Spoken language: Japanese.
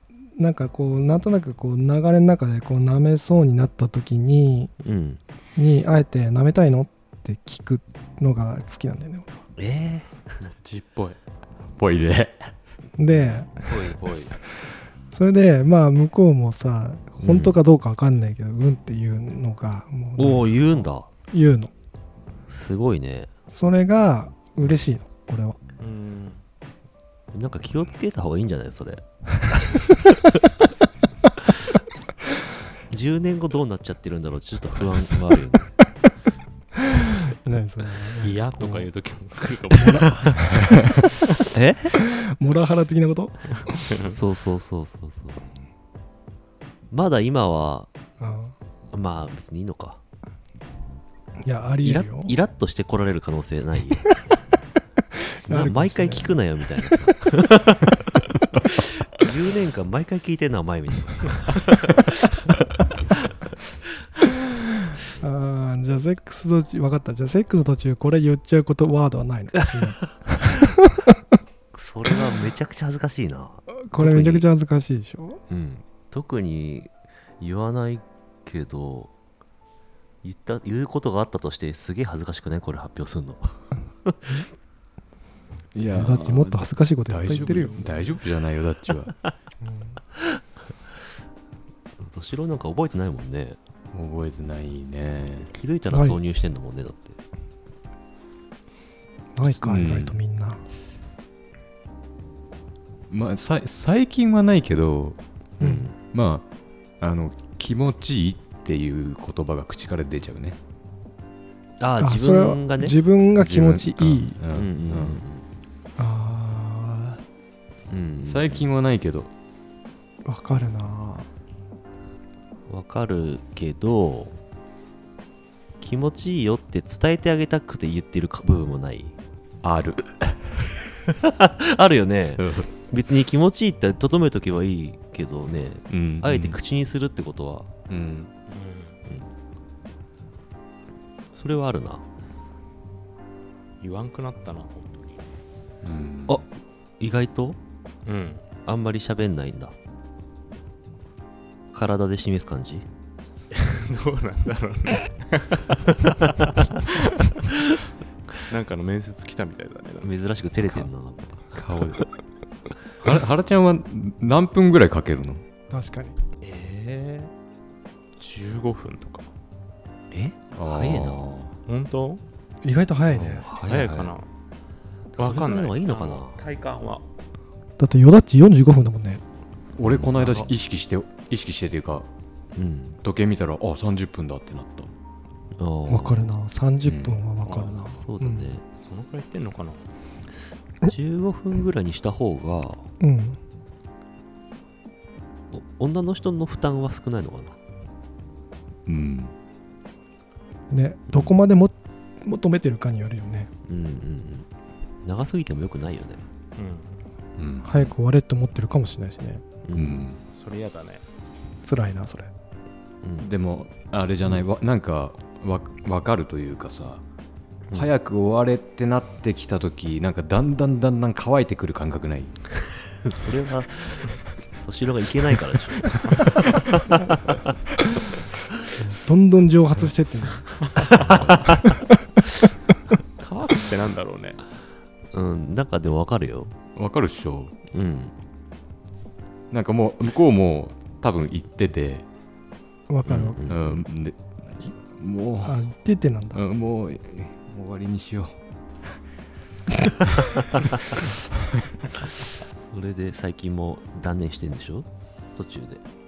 なんかこうなんとなくこう流れの中でこう舐めそうになった時にうん。にあえて舐めたいのって聞くのが好きなんだよねえちっぽいぽいで俺でえほいほい。それでまあ向こうもさ本当かどうかわかんないけど、うん、っていうのがもう おお、言うんだ。言うのすごいね。それが嬉しいの俺はうん。なんか気をつけた方がいいんじゃない それ。10年後どうなっちゃってるんだろうちょっと不安はあるよね。何それいやとか言う時も来るかもしれない。モラハラ的なことそうそうそうそうそう。まだ今は、うんまあ別にいいのか。いやありイえラるよイラッとして来られる可能性ない あなるかもしれない毎回聞くなよみたいな さ。10年間毎回聞いてんな、お前みたいな。あーじゃあセックス途中分かったじゃあセックスの途中これ言っちゃうことワードは ないのそれはめちゃくちゃ恥ずかしいな。これめちゃくちゃ恥ずかしいでしょうん、特に言わないけど言った言うことがあったとしてすげえ恥ずかしくないこれ発表す るのいやだってもっと恥ずかしいこといっぱ大い丈言ってるよ夫大丈夫じゃないよだっちは敏郎なんか覚えてないもんね 覚えてないね気づいたらはい挿入してんだもんね、だってないかうん意外とみんなまあさ最近はないけどうんまああの気持ちいいっていう言葉が口から出ちゃうねあああ自分がねそれは自分が気持ちいい自分ううんうんうんんあうんうん、うん最近はないけどーわかるなわかるけど気持ちいいよって伝えてあげたくて言ってるか部分もないあるあるよねうん別に気持ちいいってとどめとけばいいけどね うんあえて口にするってことはうんそれはあるな言わんくなったな、本当うに。んあ意外とうん。あんまり喋んないんだ体で示す感じ どうなんだろうね。 なんかの面接来たみたいだね。珍しく照れてんななんか顔ではらはらちゃんは何分ぐらいかけるの確かにええ15分とか。え早いな本当意外と早いねあー早いかな。わかんそれぐらないい。はいいのかな体感は。だってよだっち45分だもんね俺この間長っ意識して意識してというか、うん、時計見たらあ30分だってなった分わかるな30分はわかるな、そうだね、そのくらい言ってんのかな15分ぐらいにした方がうんお女の人の負担は少ないのかなうんねどこまでも求めてるかによるよねうんうんうん長すぎてもよくないよねうんうん早く終われって思ってるかもしれないしねううんそれ嫌だね辛いなそれうんでもあれじゃないわなんかわ分かるというかさ、うん早く終われってなってきた時なんかだんだんだんだん乾いてくる感覚ないそれは 敏郎がいけないからでしょどんどん蒸発してってね乾くってなんだろうねうんなんかでもわかるよ分かるっしょうんなんかもう向こうも多分行ってて、わかるわかうる、んうん、でもあ出てなんだう、うんもうえもう終わりにしよそれで最近も断念してんでしょ途中で